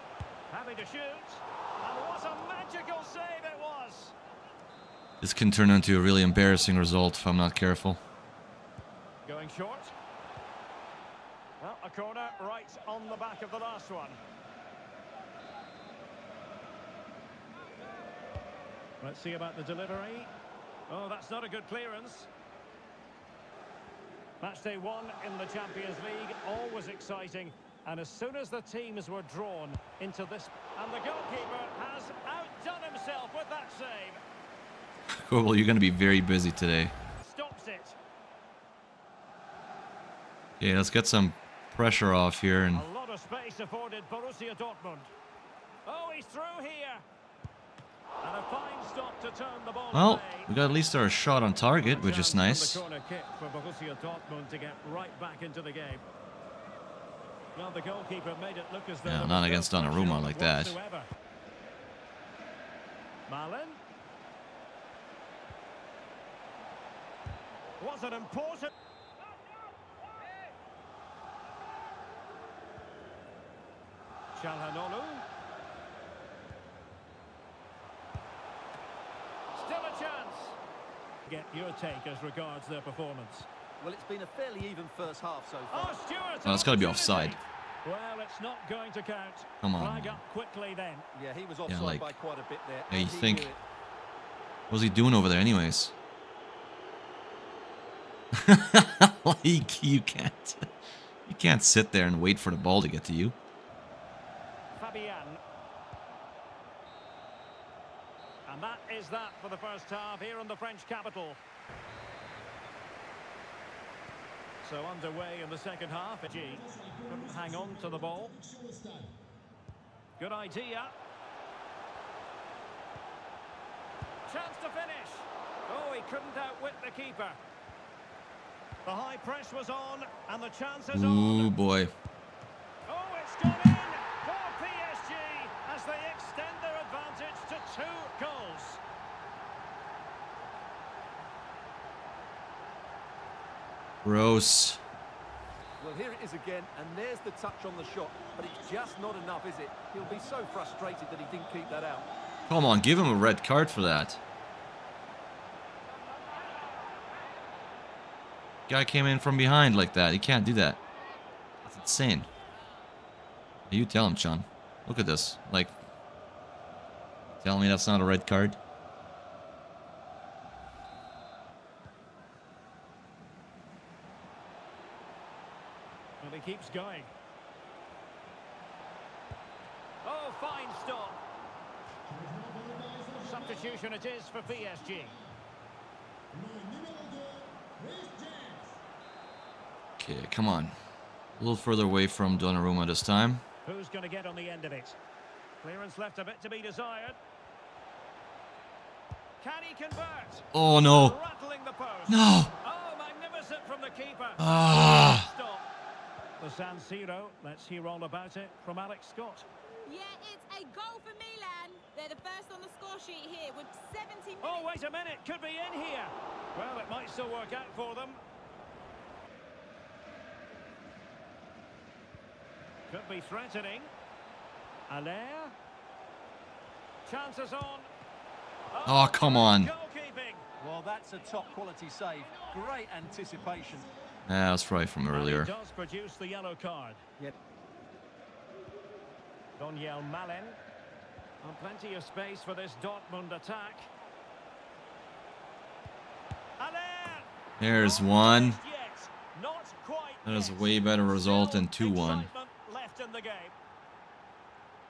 Happy to shoot. And what a magical save it was. This can turn into a really embarrassing result if I'm not careful. Going short. Well, a corner right on the back of the last one. Let's see about the delivery. Oh, that's not a good clearance. Match day one in the Champions League, always exciting. And as soon as the teams were drawn into this, and the goalkeeper has outdone himself with that save. Cool, well, you're going to be very busy today. Stops it. Okay, let's get some pressure off here and A lot of space afforded Borussia Dortmund. Oh, he's through here. Well, we got at least our shot on target, which is Chance from the nice. corner kick for Borussia Dortmund to get right back into the game. Well, the goalkeeper made it look as though Yeah, not against Donnarumma like that. Malen. Was it important? Still a chance. Get your take as regards their performance. Well, it's been a fairly even first half so far. Oh, Stewart. Oh, that's gotta be offside. Well, it's not going to count. Come on. Flag up quickly then. Yeah, he was offside like- by quite a bit there. Yeah, you he think- What was he doing over there, anyways? like you can't, you can't sit there and wait for the ball to get to you. Fabian. And that is that for the first half here in the French capital. So underway in the second half. G couldn't hang on to the ball. Good idea. Chance to finish. Oh, he couldn't outwit the keeper. The high press was on, and the chance is on. Ooh boy. Oh, it's gone in for PSG as they extend their advantage to two goals. Gross. Well, here it is again, and there's the touch on the shot, but it's just not enough, is it? He'll be so frustrated that he didn't keep that out. Come on, give him a red card for that. Guy came in from behind like that. He can't do that. That's insane. You tell him, Sean. Look at this. Like, tell me that's not a red card? Keeps going. Oh, fine stop. Substitution it is for PSG. Okay, come on. A little further away from Donnarumma this time. Who's going to get on the end of it? Clearance left a bit to be desired. Can he convert? Oh no. Rattling the post. No. Oh, magnificent from the keeper. Ah. Stop. The San Siro. Let's hear all about it from Alex Scott. Yeah, it's a goal for Milan. They're the first on the score sheet here with 70 minutes. Oh, wait a minute. Could be in here. Well, it might still work out for them. Could be threatening. Allaire. Chances on. Oh, come on. Goalkeeping. Well, that's a top quality save. Great anticipation. Yeah, that's probably from And earlier. he does produce the yellow card. Yep. Donyell Malen. And plenty of space for this Dortmund attack. There's one. just yet. Not quite That is a way better result than 2-1. excitement Left in the game.